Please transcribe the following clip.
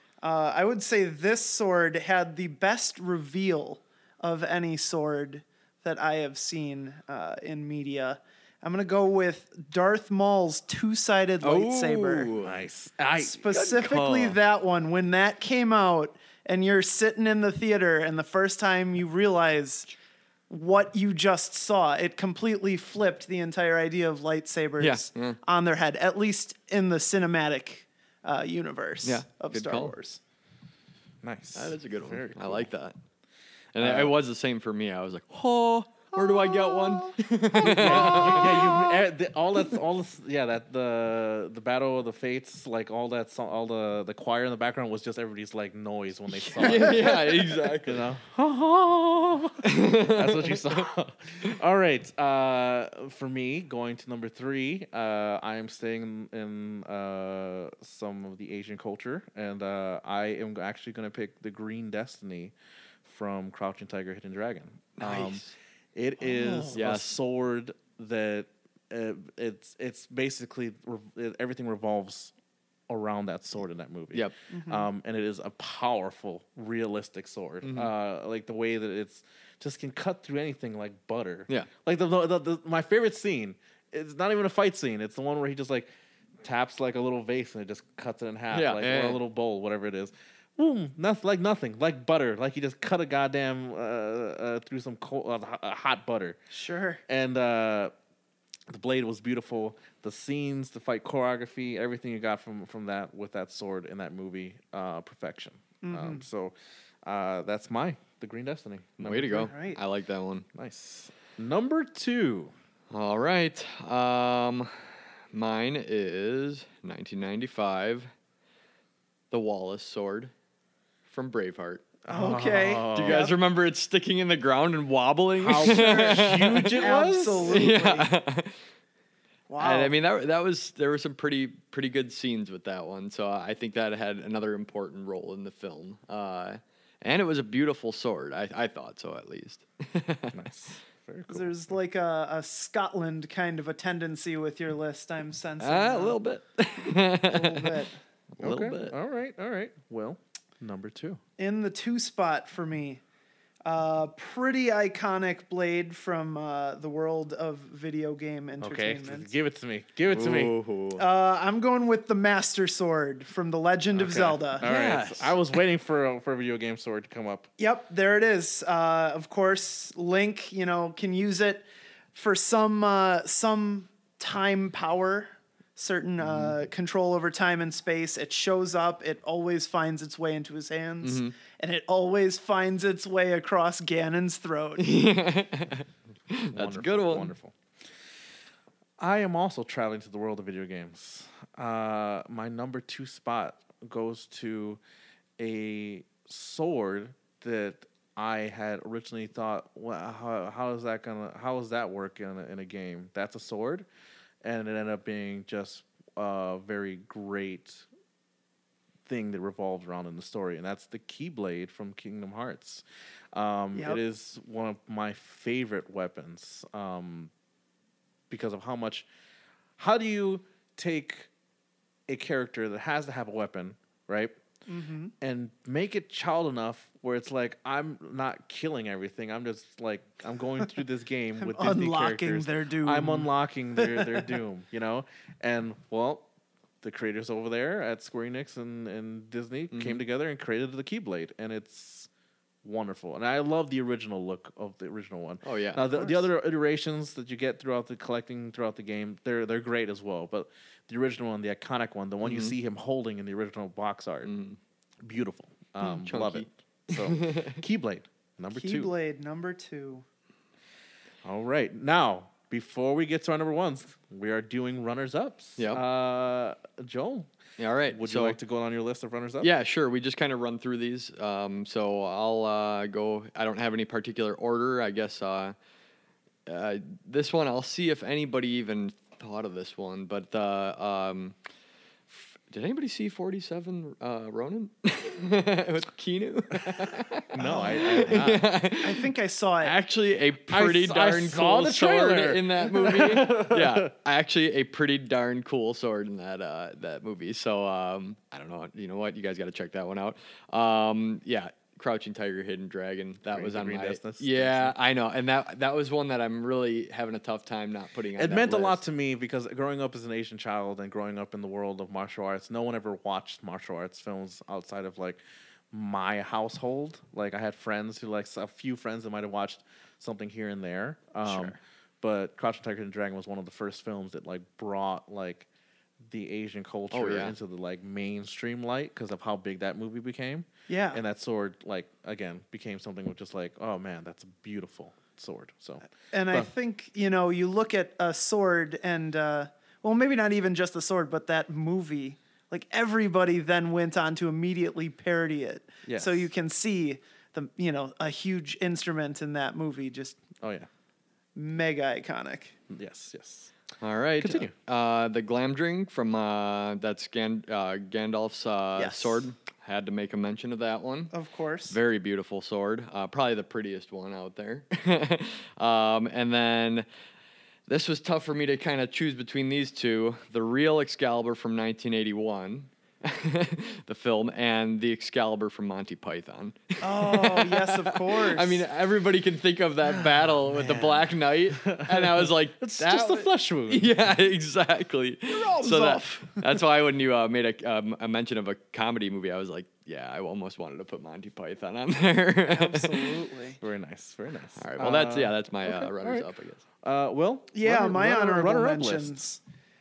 Uh, I would say this sword had the best reveal of any sword that I have seen uh, in media. I'm gonna go with Darth Maul's two-sided lightsaber. Ooh. nice. I Specifically, call. that one when that came out, and you're sitting in the theater, and the first time you realize what you just saw, it completely flipped the entire idea of lightsabers Yeah, Mm-hmm. yeah. on their head. At least in the cinematic uh, universe Yeah, of good Star call. Wars. nice. That is a good one. Very I cool. like that. And Uh, it- it was the same for me. I was like, oh, where do I get one? yeah, you, eh, the, all that's all. This, yeah, that the the battle of the fates, like all that, so- all the the choir in the background was just everybody's like noise when they saw it. yeah, exactly. You know, that's what you saw. All right, uh, for me, going to number three, uh, I am staying in uh, some of the Asian culture, and uh, I am actually going to pick the Green Destiny from Crouching Tiger, Hidden Dragon. Um, Nice. It is a Yes. sword that uh, it's it's basically re- it, everything revolves around that sword in that movie. Yep. Um, and it is a powerful, realistic sword. Mm-hmm. Uh, like the way that it's just can cut through anything like butter. Yeah. Like the, the, the my favorite scene. It's not even a fight scene. It's the one where he just like taps like a little vase and it just cuts it in half. Yeah, Like yeah, or a yeah. little bowl, whatever it is. Boom, nothing like nothing, like butter, like you just cut a goddamn uh, uh, through some cold, uh, ho- uh, hot butter Sure. and uh, the blade was beautiful. The scenes, the fight choreography, everything you got from from that with that sword in that movie, uh, perfection. Um, so uh, that's my the Green Destiny. Way to go. All right. I like that one. Nice. Number two. All right. Um, mine is 1995, the Wallace sword from Braveheart. Okay. Do Oh, you guys remember it sticking in the ground and wobbling? Huge it was. Absolutely. Wow. And I mean that that was there were some pretty pretty good scenes with that one. So I think that had another important role in the film. Uh, and it was a beautiful sword. I, I thought so at least. Nice. Very cool. there's like a, a Scotland kind of a tendency with your list. I'm sensing Uh, a now. little bit. A little bit. A little Okay. bit. All right. All right. Well, number two. In the two spot for me, uh, pretty iconic blade from uh, the world of video game Okay. entertainment. Give it to me. Give it to me. Um, Ooh. Uh, I'm going with the Master Sword from The Legend of Okay. Zelda. All right. Yes. I was waiting for a, for a video game sword to come up. Yep, there it is. Uh, of course, Link, you know, can use it for some uh, some time power, certain uh, control over time and space. It shows up. It always finds its way into his hands, and it always finds its way across Ganon's throat. That's a good one. Wonderful. I am also traveling to the world of video games. Uh, my number two spot goes to a sword that I had originally thought, well, how, how is that gonna, how is that work in a, in a game? That's a sword, and it ended up being just a very great thing that revolves around in the story, and that's the Keyblade from Kingdom Hearts. Um, Yep. It is one of my favorite weapons um, because of how much. How do you take a character that has to have a weapon, right? Mm-hmm. And make it child enough where it's like I'm not killing everything. I'm just like I'm going through this game with Disney unlocking characters. their doom. I'm Mm. unlocking their their doom. You know, and well, the creators over there at Square Enix and and Disney Mm-hmm. came together and created the Keyblade, and it's wonderful. And I love the original look of the original one. Oh, yeah. Now the, the other iterations that you get throughout the collecting throughout the game, they're they're great as well. But the original one, the iconic one, the one Mm-hmm. you see him holding in the original box art, beautiful. Um, love it. Mm. Hmm, Chunky. So Keyblade number two. Keyblade number two. All right, now Before we get to our number ones, we are doing runners ups. Yep. Uh, Joel, All right. would so, you like to go on your list of runners ups? Yeah, sure. We just kind of run through these. Um, so I'll uh, go. I don't have any particular order. I guess uh, uh, this one. I'll see if anybody even thought of this one. But uh, um, f- did anybody see Forty Seven uh, Ronin with Keanu? No, I, I did not. I think I saw it. actually a pretty s- I darn saw cool the sword trailer. in that movie. yeah, actually a pretty darn cool sword in that uh, that movie. So um, I don't know. You know what? You guys got to check that one out. Um, yeah, Crouching Tiger, Hidden Dragon. That Green- was the on Green my. Dust, that's- yeah, I know, and that that was one that I'm really having a tough time not putting. on It that meant a lot list. to me because growing up as an Asian child and growing up in the world of martial arts, no one ever watched martial arts films outside of like my household. Like I had friends who like s- a few friends that might have watched something here and there. Um, But Crouching Tiger and Dragon was one of the first films that like brought like the Asian culture Oh, yeah. into the like mainstream light because of how big that movie became. Yeah. and that sword like again became something with just like oh man, that's a beautiful sword. So And I But- think, you know, you look at a sword and, uh, well, maybe not even just the sword, but that movie, like everybody then went on to immediately parody it. Yes. So you can see the, you know, a huge instrument in that movie, just oh yeah, mega iconic. yes, yes. All right. Continue. Uh, the Glamdring from uh, that's Gan- uh, Gandalf's uh, Yes. sword. Had to make a mention of that one. Of course. Very beautiful sword. Uh, probably the prettiest one out there. um, and then this was tough for me to kind of choose between these two the real Excalibur from 1981. the film and the Excalibur from Monty Python. oh, yes, of course. I mean, everybody can think of that battle with the Black Knight, and I was like, It's that just a wa- flesh wound. yeah, exactly. arm's So that- off. that's why when you uh, made a, um, a mention of a comedy movie, I was like, yeah, I almost wanted to put Monty Python on there. absolutely. Very nice. Very nice. All right. Well, that's yeah, that's my okay, uh, all runners right. up, I guess. Uh, Will? Yeah, runner- my runner- honorable runner-up list. mentions.